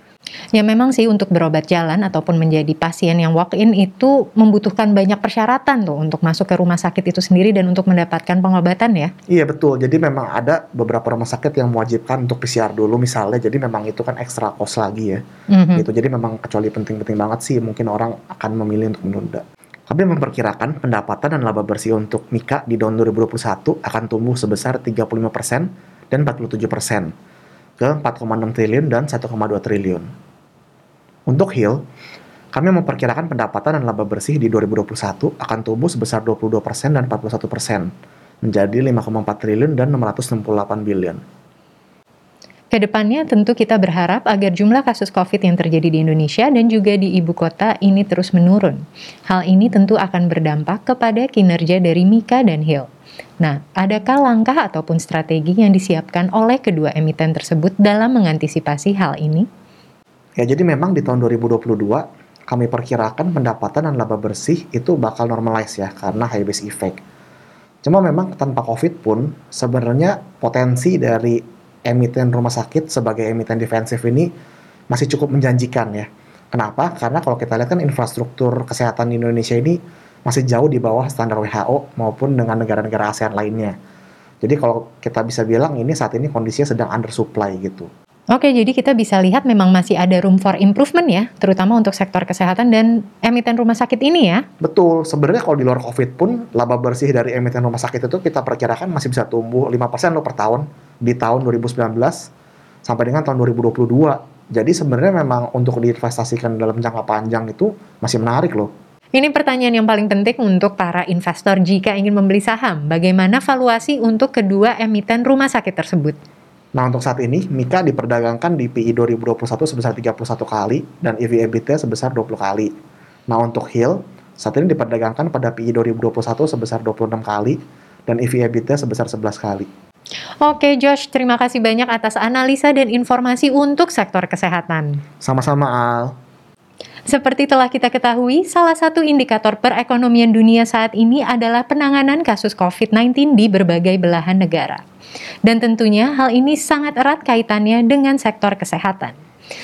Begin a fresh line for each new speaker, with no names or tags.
Ya memang sih untuk berobat jalan ataupun menjadi pasien yang walk-in itu membutuhkan banyak persyaratan tuh untuk masuk ke rumah sakit itu sendiri dan untuk mendapatkan pengobatan ya.
Iya betul. Jadi memang ada beberapa rumah sakit yang mewajibkan untuk PCR dulu misalnya. Jadi memang itu kan ekstra cost lagi ya. Mm-hmm. Gitu. Jadi memang kecuali penting-penting banget sih mungkin orang akan memilih untuk menunda. Kami memperkirakan pendapatan dan laba bersih untuk Mika di tahun 2021 akan tumbuh sebesar 35% dan 47% ke 4,6 triliun dan 1,2 triliun. Untuk Hill, kami memperkirakan pendapatan dan laba bersih di 2021 akan tumbuh sebesar 22% dan 41% menjadi 5,4 triliun dan 668 billion.
Ke depannya tentu kita berharap agar jumlah kasus COVID yang terjadi di Indonesia dan juga di ibu kota ini terus menurun. Hal ini tentu akan berdampak kepada kinerja dari Mika dan Hill. Nah, adakah langkah ataupun strategi yang disiapkan oleh kedua emiten tersebut dalam mengantisipasi hal ini?
Ya, jadi memang di tahun 2022 kami perkirakan pendapatan dan laba bersih itu bakal normalize ya karena high base effect. Cuma memang tanpa COVID pun sebenarnya potensi dari emiten rumah sakit sebagai emiten defensif ini masih cukup menjanjikan ya. Kenapa? Karena kalau kita lihat kan infrastruktur kesehatan di Indonesia ini masih jauh di bawah standar WHO maupun dengan negara-negara ASEAN lainnya. Jadi kalau kita bisa bilang ini saat ini kondisinya sedang undersupply gitu.
Oke, jadi kita bisa lihat memang masih ada room for improvement ya, terutama untuk sektor kesehatan dan emiten rumah sakit ini ya.
Betul, sebenarnya kalau di luar COVID pun laba bersih dari emiten rumah sakit itu kita perkirakan masih bisa tumbuh 5% loh per tahun di tahun 2019 sampai dengan tahun 2022. Jadi sebenarnya memang untuk diinvestasikan dalam jangka panjang itu masih menarik loh.
Ini pertanyaan yang paling penting untuk para investor jika ingin membeli saham. Bagaimana valuasi untuk kedua emiten rumah sakit tersebut?
Nah untuk saat ini Mika diperdagangkan di PI 2021 sebesar 31 kali dan EV EBITDA sebesar 20 kali. Nah untuk Hill saat ini diperdagangkan pada PI 2021 sebesar 26 kali dan EV EBITDA sebesar 11 kali.
Oke Josh, terima kasih banyak atas analisa dan informasi untuk sektor kesehatan.
Sama-sama Al.
Seperti telah kita ketahui, salah satu indikator perekonomian dunia saat ini adalah penanganan kasus COVID-19 di berbagai belahan negara. Dan tentunya hal ini sangat erat kaitannya dengan sektor kesehatan.